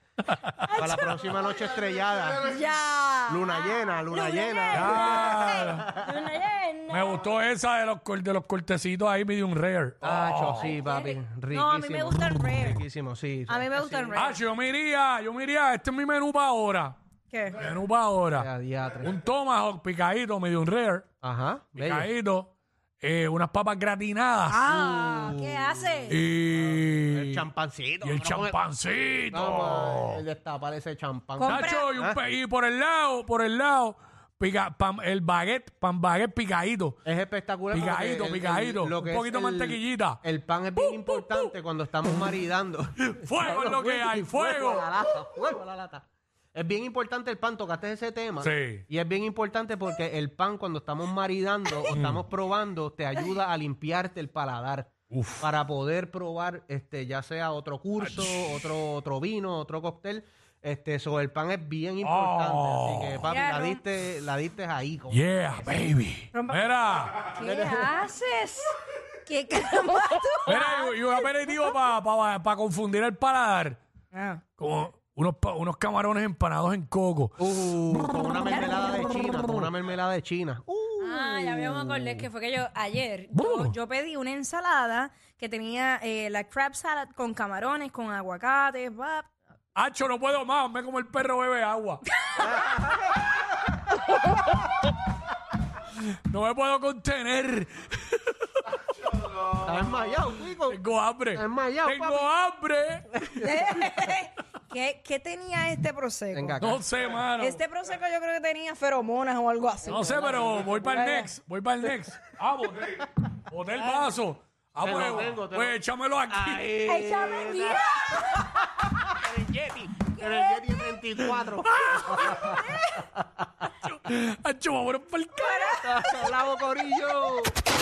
Para la próxima noche estrellada. Ya. Ah, Luna llena, luna llena. llena. Luna llena. Me gustó esa de los, cor- de los cortecitos ahí, medium rare. Ah, Tacho, sí, papi. Riquísimo. No, a mí me gusta el rare. Riquísimo, sí. A mí me gusta el Ah, rare. yo me iría, yo me iría. Este es mi menú para ahora. Ah, ¿Qué? Menú para ahora. Ya, diatre. Un tomahawk picadito, medium rare. Ajá, bello. Picadito. eh, unas papas gratinadas. Ah, ¿qué Uh. hace? El y, champancito. y el vamos a- champancito. Vamos a destapar ese champán. Con- Nacho, y, un pe- y por el lado, por el lado, pica- pan- el baguette, pan baguette picadito. Es espectacular. porque Picadito, picadito, lo un que poquito es mantequillita. El pan es bien importante cuando estamos maridando. Fuego es lo que hay, fuego. a la lata, fuego a la lata. Es bien importante el pan, tocaste ese tema. Sí. Y es bien importante porque el pan cuando estamos maridando Mm. o estamos probando te ayuda a limpiarte el paladar. Uf. Para poder probar este ya sea otro curso, otro otro vino, otro cóctel. Este, sobre el pan es bien importante, Oh. así que papi, Ya, la no. diste la diste ahí como- Yeah, baby. Rompa- Mira, ¿Qué haces? ¿Qué caramba tú? mira, y, y un aperitivo para confundir el paladar. Ah. Como unos, pa- unos camarones empanados en coco. Uh, con una mermelada de China, con una mermelada de China. Uh, Ah, ya me acordé que fue que yo ayer yo, yo pedí una ensalada que tenía eh, la crab salad con camarones, con aguacate, bab. Hacho, no puedo más, me como el perro bebe agua. no me puedo contener. ¿Estás enmayado, chico? Tengo hambre. Estás enmayado, Tengo papi. hambre. ¿Qué, qué tenía este proseco? Venga acá. No sé, mano. Este proseco yo creo que tenía feromonas o algo así. No sé, pero voy para el next. Voy para el next. Ah, boté. Boté el vaso. Ah, Te lo pues, tengo, te pues lo- échamelo aquí. ¡Échame, mira! Pero el Yeti, pero el Yeti 34. Hacho, vámonos pa'l cara. ¡Bravo, Corillo!